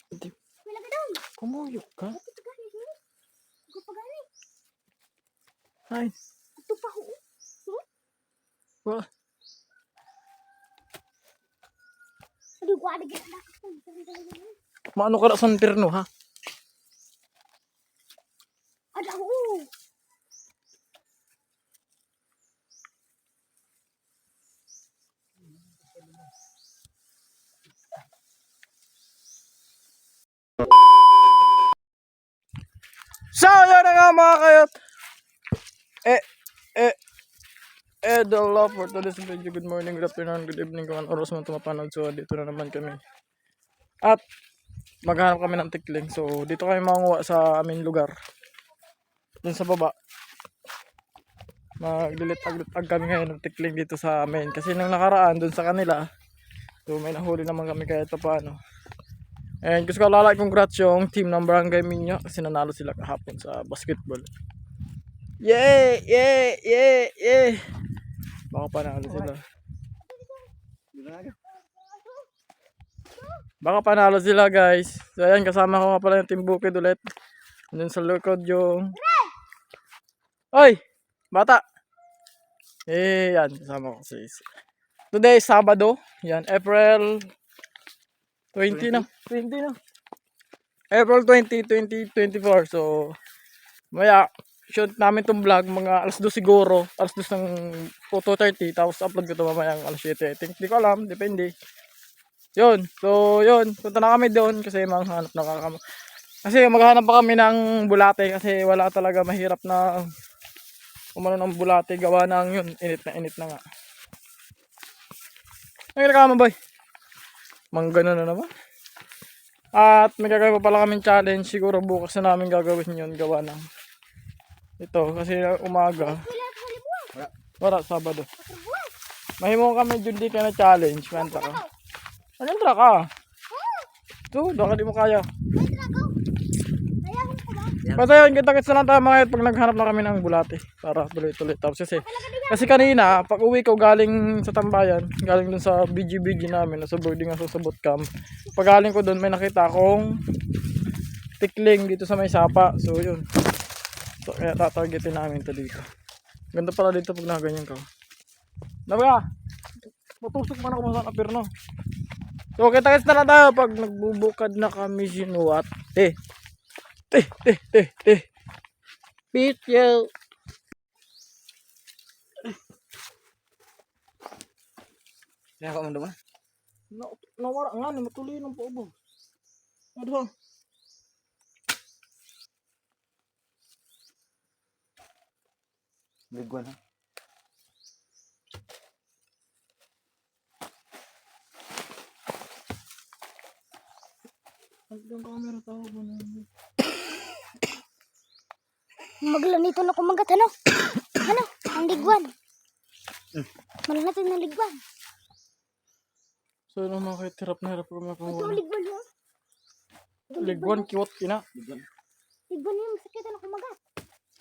Kumuyo ka? Ito gani ni. Ito pa gani. Ay, Ito pa ho. wa. Aduh, gua ada ganda. Maano ka na sa interno ha? Ada ho. So, yun na nga mga kayot. Eh, eh, eh, the love for today's video. Good morning, good afternoon, good evening kung anong oras mo tumapanood. So, dito na naman kami. At, maghanap kami ng tikling. So, dito kami manguha sa aming lugar. Dun sa baba. Maglilit-ag kami ngayon ng tikling dito sa amin. Kasi nung nakaraan, dun sa kanila, so may nahuli naman kami kahit pa paano. And gusto ko lalaki congrats yung team ng Barangay Minyo kasi nanalo sila kahapon sa basketball. Yay! Yay! Yay! Yay! Baka panalo sila. Baka panalo sila guys. So ayan, kasama ko nga pala yung team Bukid ulit. Andun sa likod yung... Oy! Bata! Eh, yan. Kasama ko si... Today, Sabado. Yan, April 20 na. 20 na. April 20, 2024. So, maya, shoot namin tong vlog mga alas 2 siguro. Alas 2 ng 2.30. Tapos upload ko to mamaya alas 7. I think, di ko alam. Depende. Yun. So, yun. Punta na kami doon kasi manghanap na kami. Kasi maghanap pa kami ng bulate kasi wala talaga mahirap na umano ng bulate gawa ng yun. Init na init na nga. Ay, ka mo boy. Manggano na naman. At may gagawin pa pala kaming challenge. Siguro bukas na namin gagawin yun. Gawa ng ito. Kasi umaga. Wala, Sabado. Mahimo kami dyan di ka na challenge. Manta ka. Anong tra ka? Ito, baka di mo kaya. Basta yun, kita-kits na lang tayo mga pag naghanap na kami ng bulate. Para tuloy-tuloy. Tapos kasi, kasi kanina, pag uwi ko galing sa tambayan, galing dun sa BG-BG namin, nasa boarding ako sa bootcamp. Pag galing ko dun, may nakita akong tikling dito sa may sapa. So, yun. So, kaya tatargetin namin to dito. Ganda pala dito pag nakaganyan ka. Nabaga, matusok man ako sa kapirno. So, kita-kits na lang tayo pag nagbubukad na kami sinuwat. Eh, Teh, teh, teh, teh. Beat you. Kaya ka mo naman. Na, nawara nga ni matuloy ng paubo. Ano? Ligwan ha. Ang camera tao ba na? Maglanito na kumagat, ano? ano? Ang ligwan. Malanito ng ligwan. So, ano mga hirap na hirap ko Ito, makakuha. ligwan yun. Ligwan, kiwat, kina. Ligwan yun, masakit na kumagat.